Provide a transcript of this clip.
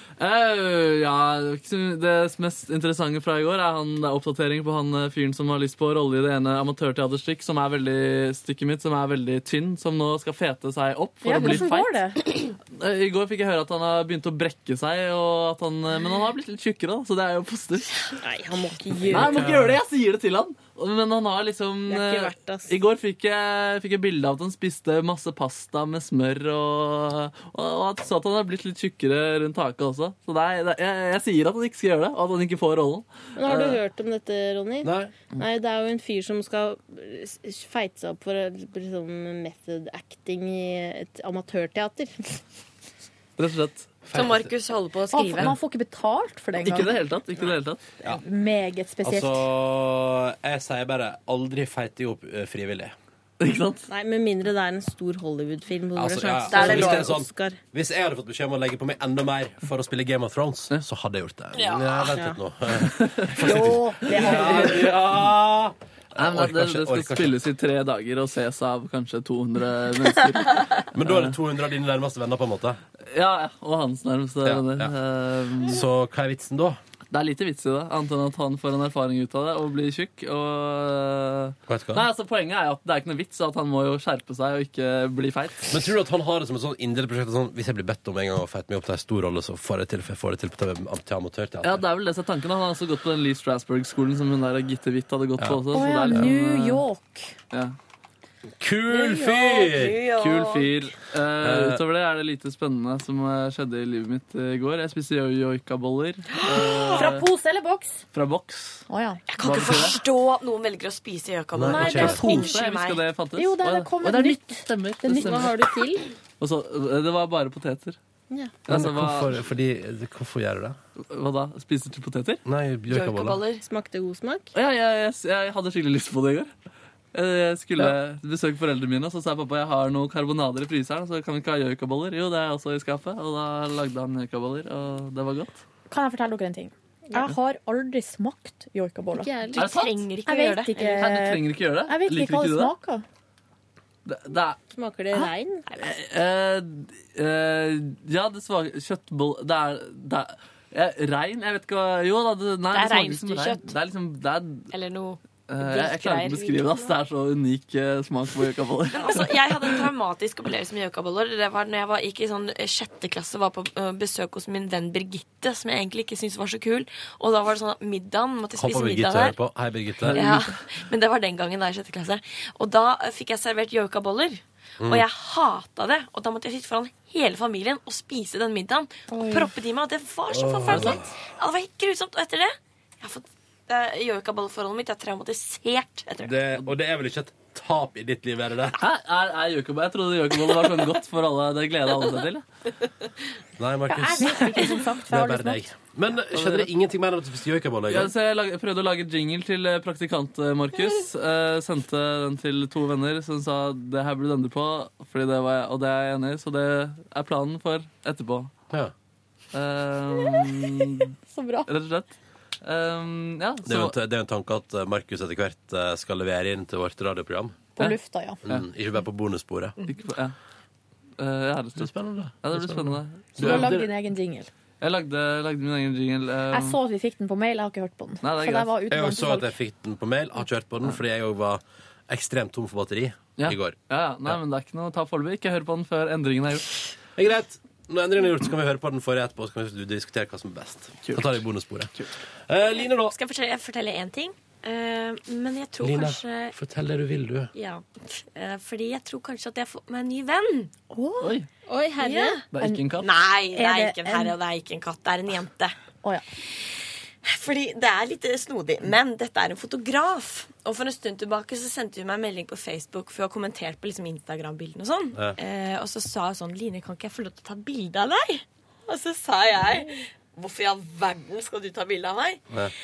Eh, ja, det er ikke så- det mest interessante fra i går er, han, det er oppdatering på han eh, fyren som har lyst på rolle i det ene amatørteaterstykket, som er veldig stykket mitt, som er veldig tynn, som nå skal fete seg opp for Ja, å bli hvordan feit. går det? Eh, I går fikk jeg høre at han har begynt å brekke seg, og at han, eh, men han har blitt litt tjukkere, da, så det er jo positivt. Nei, han må ikke Nei, jeg må ikke gjøre det. Jeg sier det til han. Men han har liksom Det er ikke verdt, ass. I går fikk jeg, fikk jeg bilde av at han spiste masse pasta med smør, og, og, og at, så at han har blitt litt tjukkere rundt taket også. Så nei, det, jeg, jeg sier at han ikke skal gjøre det, og at han ikke får rollen. Men har du Eh, hørt om dette, Ronny? Nei. Det er jo en fyr som skal s- feite seg opp for eh, liksom, method acting i et amatørteater. Rett og slett. Som Markus holder på å skrive. Man får ikke betalt for det Ikke i det engang. hele tatt. Ikke i det hele tatt. Meget spesielt. Altså, jeg sier bare aldri feite opp eh, frivillig. Nei, Med mindre det er en stor Hollywood-film. hvor Altså, det er ja, slags- altså, hvis, det er lov- sånn, hvis jeg hadde fått beskjed om å legge på meg enda mer for å spille Game of Thrones, så hadde jeg gjort det. Ja. Nei, vent litt nå. Jo, det hadde du. Ja. Nei, men Orker det, ikke, det skal orker ikke. spilles i tre dager og ses av kanskje 200 mennesker. Men da er det 200 av dine nærmeste venner, på en måte? Ja, ja, og hans nærmeste venner. Eh, Så hva er vitsen da? Det er lite vits i det, annet enn at han får en erfaring ut av det og blir tjukk. Og... Vet du hva? Nei, altså Poenget er jo at det er ikke noe vits, at han må jo skjerpe seg og ikke bli feit. Men tror du at han har det som et sånn indre prosjekt? Sånn, hvis jeg blir bedt om en gang å feite meg opp til en stor rolle, så får jeg til, for jeg får det til på TV til amatørteater. Ja, det er vel det som er tanken. da. Han har også gått på den Lee Strasberg-skolen som hun der Gitte Witt hadde gått Ja. på også. Å ja, New eh, York. liksom, Ja. Kul fyr! Kul fyr. Eh, Eh, utover det er det lite spennende som eh, skjedde i livet mitt eh, i går. Jeg spiste joikaboller. eh, Fra pose eller boks? Fra boks. Å ja. Jeg kan ikke forstå at noen velger å spise gjøkaboller. Nei, det er pose. Jeg husker det fantes. Jo, det er- det Å, kom å, et det er nytt. Stemmer. Det er nytt. stemmer. Hva har du til? Og så, eh, det var bare poteter. Ja. Men Altså, hva- hvorfor, fordi, hvorfor gjør du det? Hva da? Spiser til poteter? Nei, joikaboller. Smakte god smak? Ja, jeg, jeg, jeg hadde skikkelig lyst på det i går. Eh, Jeg skulle besøke foreldrene mine, og så sa pappa jeg har noen karbonader i fryseren. Så kan vi ikke ha joikaboller? Jo, det er også i skapet. Og da lagde han joikaboller, og det var godt. Kan jeg fortelle dere en ting? Jeg har aldri smakt joikaboller. Ikke jeg heller. Er det sant? trenger ikke å gjøre det. Nei, du trenger ikke gjøre det. Jeg vet Liker ikke hva ikke det du det? smaker. Det, det er Smaker det rein? eh, eh, Ja, det smaker Kjøttboll Det er, det er eh, Rein? Jeg vet ikke hva Jo da, det, nei, Det er det smaker som rein. reinsdyrkjøtt. Det er liksom det er, Eller noe eh, jeg, jeg klarer ikke å beskrive det. ass. Det er så unik eh, smak på joikaboller. Men altså, jeg hadde en traumatisk opplevelse med gjøkaboller. Det var når jeg var, gikk i sånn eh, sjette klasse, var på eh, besøk hos min venn Birgitte, som jeg egentlig ikke syntes var så kul. Og da var det sånn at middagen måtte jeg Håper spise Birgitte middag der. hører på. Hei, Birgitte. Ja, men det var den gangen da i sjette klasse. Og da eh, fikk jeg servert yogaboller. Mm. Og jeg hata det. Og da måtte jeg sitte foran hele familien og spise den middagen. Og proppe det i meg. Og det var så Åh. forferdelig. Er det sant? Ja, det var helt grusomt. Og etter det jeg har fått eh, yogabollforholdet mitt er traumatisert. etter det. Det, og det er vel ikke et tap i ditt liv, er det det? Hæ? Er, er gjøkaboller- Jeg trodde gjøkaboller var sånn godt for alle. Det gleder alle seg til. Nei, Markus. Ja, jeg vet ikke, som sagt, Det for jeg har er bare aldri deg. Men skjedde det ingenting mer enn at du spiste joikaboller? i Ja, går? så jeg lag, prøvde å lage jingle til eh, praktikant eh, Markus. Eh, sendte den til to venner som sa det her burde du endre på, fordi det var jeg, og det er jeg enig i, så det er planen for etterpå. Ja. Ehm, Så bra. Rett og slett. Ehm, ja, Det er jo så en, det er jo en tanke at eh, Markus etter hvert eh, skal levere inn til vårt radioprogram. På Ja. lufta, ja. Mm, ikke bare på bonussporet. Ikke på- ja. Eh, ja, rett og slett. Det blir spennende. Ja, det blir spennende. Så du har lagd din egen jingle. Jeg lagde, lagde min egen jingle. ehm, Jeg så at vi fikk den på mail, jeg har ikke hørt på den. Nei, det er så greit. jeg var Jeg utenlands også så at jeg fikk den på mail, har kjørt på den, fordi jeg òg var ekstremt tom for batteri i går. ja, ja. Nei, men det er ikke noe tap foreløpig. Ikke hør på den før endringen er gjort. Det er greit. Når endringen er gjort, så kan vi høre på den forrige etterpå, så kan vi diskutere hva som er best. Da tar vi bonussporet. Eh, Line, da. Skal jeg fortelle, jeg fortelle én ting? Eh, men jeg tror Line, kanskje fortell det du vil, du. Ja. Eh, fordi jeg tror kanskje at jeg har fått meg en ny venn. Oi. herre. Det er ikke en katt. Nei, det er Er det ikke en herre, en- og det er ikke en katt. Det er en jente. Fordi det er litt eh, snodig. Men dette er en fotograf. Og for en stund tilbake så sendte hun meg en melding på Facebook for å ha kommentert på liksom Instagram-bildene og sånn. Ja. Eh, og så sa hun sånn Line, kan ikke jeg få lov til å ta bilde av deg? Og så sa jeg Hvorfor i all verden skal du ta bilde av meg?